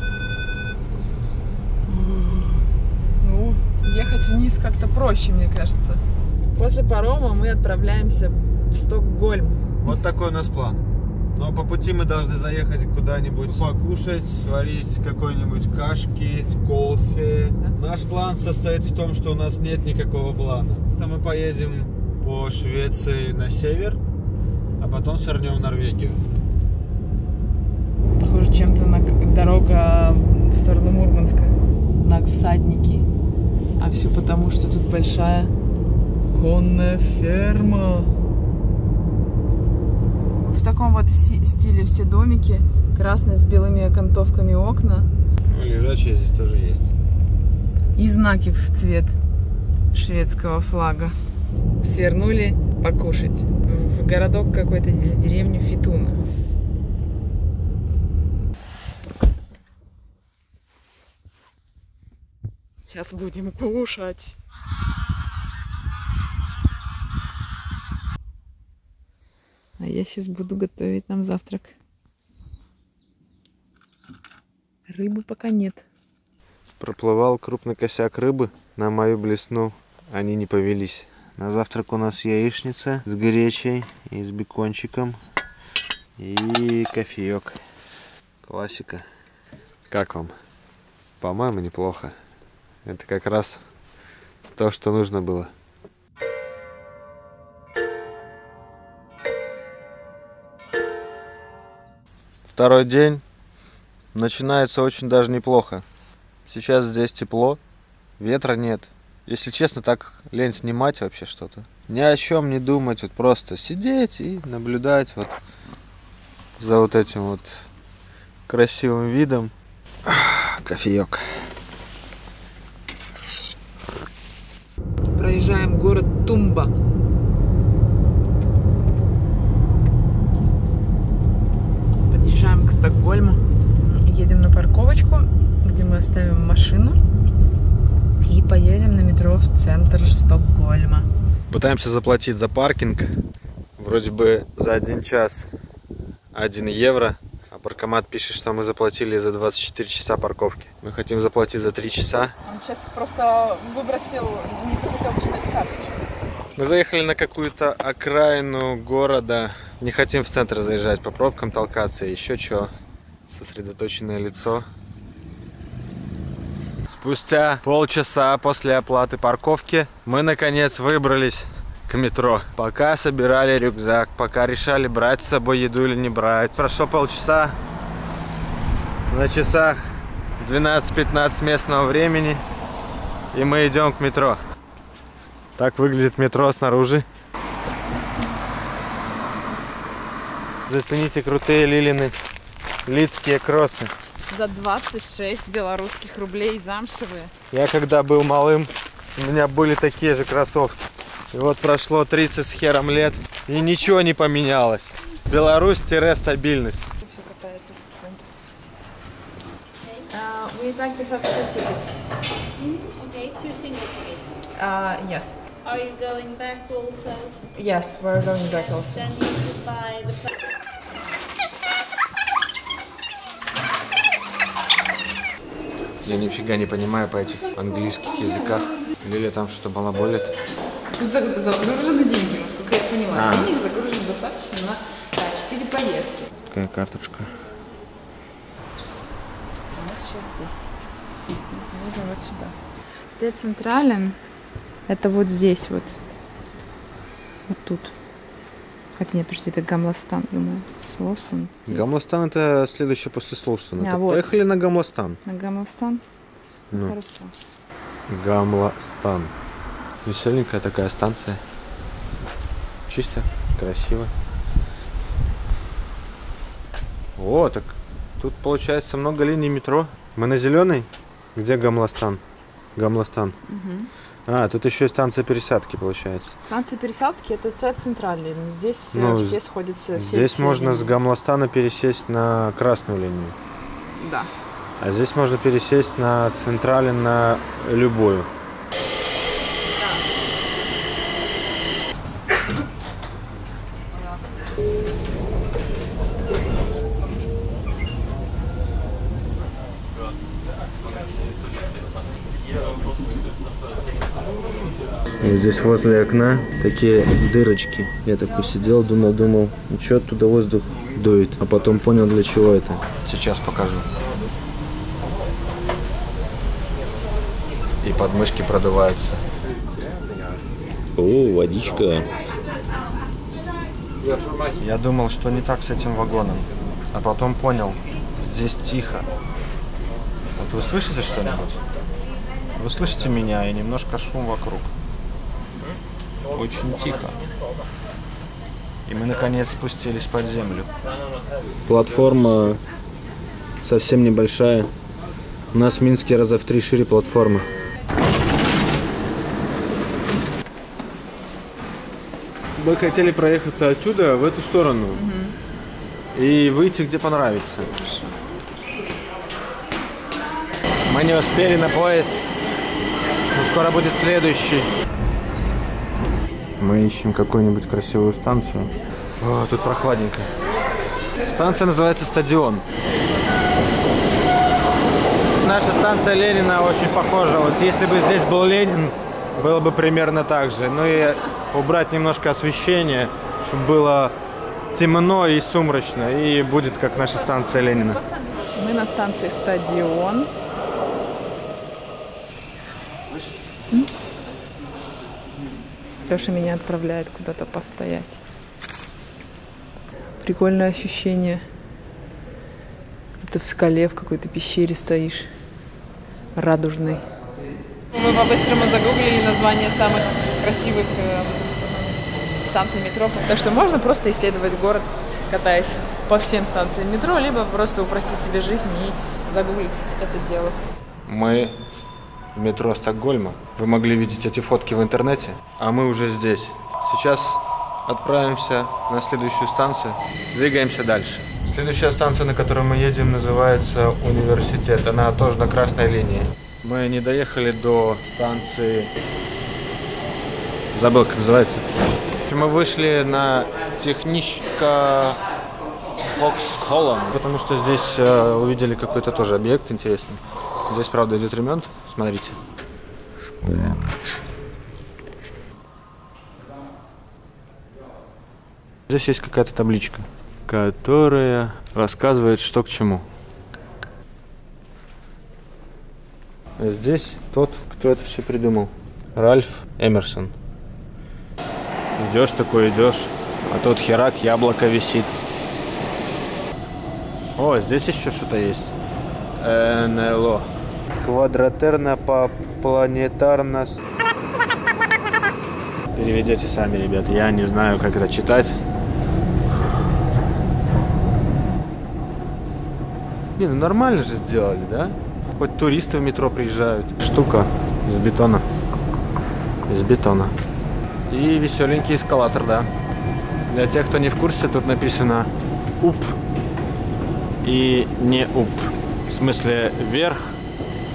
Ну, ехать вниз как-то проще, мне кажется. После парома мы отправляемся в Стокгольм. Вот такой у нас план. Но по пути мы должны заехать куда-нибудь покушать, сварить какой-нибудь кашки, кофе. Наш план состоит в том, что у нас нет никакого плана. То мы поедем по Швеции на север, а потом свернем в Норвегию. Похоже чем-то на дорога в сторону Мурманска. Знак всадники. А все потому, что тут большая конная ферма. В таком вот стиле все домики. Красные с белыми окантовками окна. Ну, лежачие здесь тоже есть. И знаки в цвет шведского флага. Свернули покушать. В городок какой-то или деревню Фитуна. Сейчас будем кушать. А я сейчас буду готовить нам завтрак. Рыбы пока нет. Проплывал крупный косяк рыбы на мою блесну. Они не повелись. На завтрак у нас яичница с гречей и с бекончиком. И кофеек. Классика. Как вам? По-моему, неплохо. Это как раз то, что нужно было. Второй день начинается очень даже неплохо. Сейчас здесь тепло, ветра нет. Если честно, так лень снимать вообще что-то. Ни о чем не думать, вот просто сидеть и наблюдать вот за вот этим вот красивым видом. Кофеек. Проезжаем город Тумба. Подъезжаем к Стокгольму. Едем на парковочку, где мы оставим машину. И поедем на метро в центр Стокгольма. Пытаемся заплатить за паркинг. Вроде бы за один час 1 евро. Паркомат пишет, что мы заплатили за 24 часа парковки. Мы хотим заплатить за 3 часа. Он сейчас просто выбросил, не захотел читать карточку. Мы заехали на какую-то окраину города. Не хотим в центр заезжать, по пробкам толкаться, еще что. Сосредоточенное лицо. Спустя полчаса после оплаты парковки мы наконец выбрались к метро. Пока собирали рюкзак, пока решали брать с собой еду или не брать. Прошло полчаса. На часах 12-15 местного времени. И мы идем к метро. Так выглядит метро снаружи. Зацените крутые лилины лидские кроссы. За 26 белорусских рублей замшевые. Я когда был малым, у меня были такие же кроссовки. И вот прошло 30 с хером лет, и ничего не поменялось. Беларусь-стабильность. Все катается с We like to have two tickets. Okay, two single tickets. Uh, yes. Are you going back also? Yes, we're going back also. Then you should buy the. Я нифига не понимаю по этих английских языках. Лиля там что-то балаболит. Тут заг- загружены деньги, насколько я поняла. А. Денег загружено достаточно на 4 поездки. Какая карточка? Здесь. Мы идем вот сюда. Где централен? Это вот здесь вот. Вот тут. Хотя нет, подожди, это Гамластан, думаю. Здесь. Гамластан это следующее после Слоусона. А, вот. Поехали на Гамластан. На Гамластан? Ну. Хорошо. Гамластан. Веселенькая такая станция. Чисто, красиво. О, так тут получается много линий метро. Мы на зеленой? Где Гамластан? Гамластан. А, тут еще и станция пересадки получается. Станция пересадки это Т центральный. Здесь э, Ну, все сходятся. все- Здесь все можно с линии. Гамластана пересесть на красную линию. Да. А здесь можно пересесть на централен на любую. Вот здесь возле окна такие дырочки. Я такой сидел, думал, думал, ну что оттуда воздух дует, а потом понял, для чего это. Сейчас покажу. И подмышки продуваются. О, водичка. Я думал, что не так с этим вагоном. А потом понял, здесь тихо. Вот вы слышите что-нибудь? Вы слышите меня и немножко шум вокруг. Очень тихо. И мы наконец спустились под землю. Платформа совсем небольшая. У нас в Минске раза в три шире платформы. Мы хотели проехаться отсюда в эту сторону. И выйти где понравится. Мы не успели на поезд. Но скоро будет следующий. Мы ищем какую-нибудь красивую станцию. О, тут прохладненько. Станция называется Стадион. Наша станция Ленина очень похожа. Вот если бы здесь был Ленин, было бы примерно так же. Ну и убрать немножко освещение, чтобы было темно и сумрачно. И будет как наша станция Ленина. Мы на станции Стадион. Леша меня отправляет куда-то постоять. Прикольное ощущение. Ты в скале, в какой-то пещере стоишь. Радужной. Мы по-быстрому загуглили название самых красивых э, станций метро. Так что можно просто исследовать город, катаясь по всем станциям метро, либо просто упростить себе жизнь и загуглить это дело. Мы метро Стокгольма. Вы могли видеть эти фотки в интернете, а мы уже здесь. Сейчас отправимся на следующую станцию. Двигаемся дальше. Следующая станция, на которую мы едем, называется Университет. Она тоже на красной линии. Мы не доехали до станции... Забыл, как называется. Мы вышли на техничка Фоксхоллом, потому что здесь э, увидели какой-то тоже объект интересный. Здесь, правда, идет ремонт. Смотрите. Здесь есть какая-то табличка, которая рассказывает, что к чему. Здесь тот, кто это все придумал. Ральф Эмерсон. Идешь такой, идешь, а тут херак, яблоко висит. О, здесь еще что-то есть. НЛО. Квадратерно по планетарно. Переведете сами, ребят. Я не знаю, как это читать. Не, ну нормально же сделали, да? Хоть туристы в метро приезжают. Штука из бетона. Из бетона. И веселенький эскалатор, да. Для тех, кто не в курсе, тут написано УП и не УП. В смысле вверх